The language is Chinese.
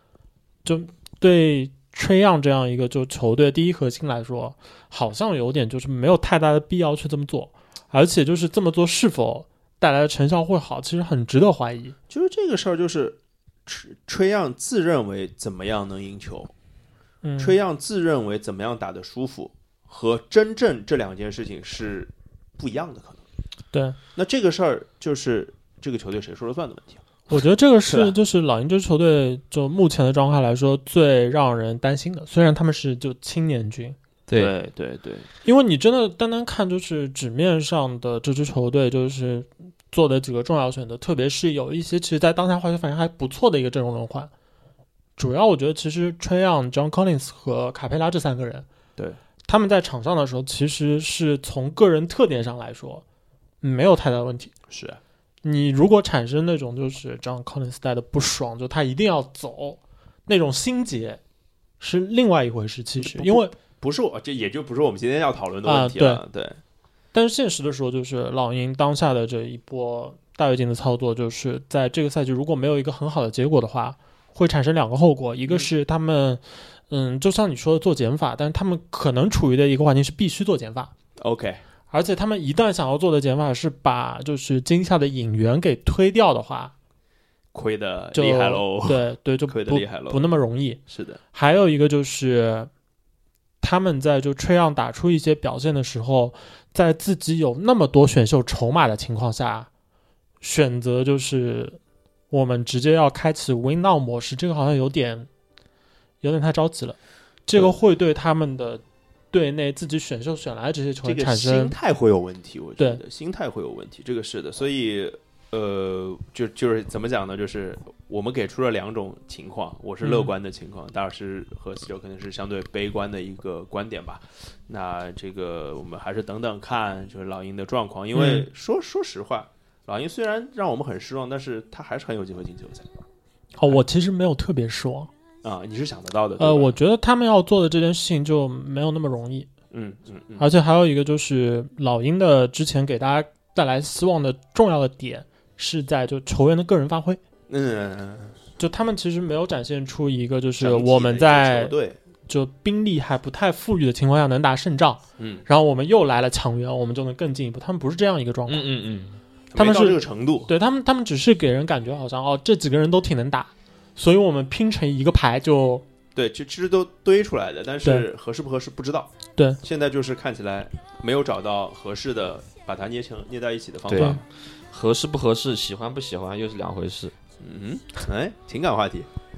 就对 t r e y o n 这样一个就球队第一核心来说，好像有点就是没有太大的必要去这么做，而且就是这么做是否带来的成效会好，其实很值得怀疑。就是这个事儿，就是吹样自认为怎么样能赢球，嗯，吹样自认为怎么样打得舒服，和真正这两件事情是不一样的。可能对，那这个事儿就是这个球队谁说了算的问题。啊我觉得这个是是吧就是老鹰这支球队就目前的状态来说最让人担心的，虽然他们是就青年军。对，对对，因为你真的单单看就是纸面上的这支球队，就是做的几个重要选择，特别是有一些其实，在当下化学反应还不错的一个阵容轮换。主要我觉得其实 t r e y o n John Collins 和卡佩拉这三个人，对他们在场上的时候，其实是从个人特点上来说没有太大问题。是啊你如果产生那种就是 John Collins 带的不爽，就他一定要走那种心结，是另外一回事。其实不因为不是我，这也就不是我们今天要讨论的啊问题了。对，但是现实的时候，就是老鹰当下的这一波大跃进的操作，就是在这个赛季如果没有一个很好的结果的话，会产生两个后果，一个是他们，嗯，就像你说的做减法，但是他们可能处于的一个环境是必须做减法， OK，而且他们一旦想要做的减法是把就是今夏的引援给推掉的话，亏的就厉害喽，对 对，就亏的不厉害喽不。那么容易。是的，还有一个就是，他们在就吹让打出一些表现的时候，在自己有那么多选秀筹码的情况下，选择就是我们直接要开启 Win Now 模式，这个好像有点有点太着急了，这个会对他们的队内自己选秀选来的这些球这员个产心生态会有问题，我觉得心态会有问题，这个是的。所以呃，就就是怎么讲呢？就是我们给出了两种情况，我是嗯乐观的情况，大老师和四九可能是相对悲观的一个观点吧。那这个我们还是等等看，就是老鹰的状况，因为嗯说说实话，老鹰虽然让我们很失望，但是他还是很有机会进球赛哦，我其实没有特别失望。啊、你是想得到的，对呃，吧我觉得他们要做的这件事情就没有那么容易，嗯嗯嗯，而且还有一个就是老鹰的之前给大家带来希望的重要的点是在就球员的个人发挥，嗯，嗯就他们其实没有展现出一个就是整体我的们一个在球队，就兵力还不太富裕的情况下能打胜仗，嗯，然后我们又来了强援，我们就能更进一步。他们不是这样一个状况，嗯嗯他没们到是这个程度，对他们他们只是给人感觉好像哦这几个人都挺能打，所以我们拼成一个牌就对，就其实都堆出来的，但是对合适不合适不知道。对，现在就是看起来没有找到合适的把它捏成捏在一起的方对法对。嗯，合适不合适，喜欢不喜欢又是两回事。嗯，哎，情感话题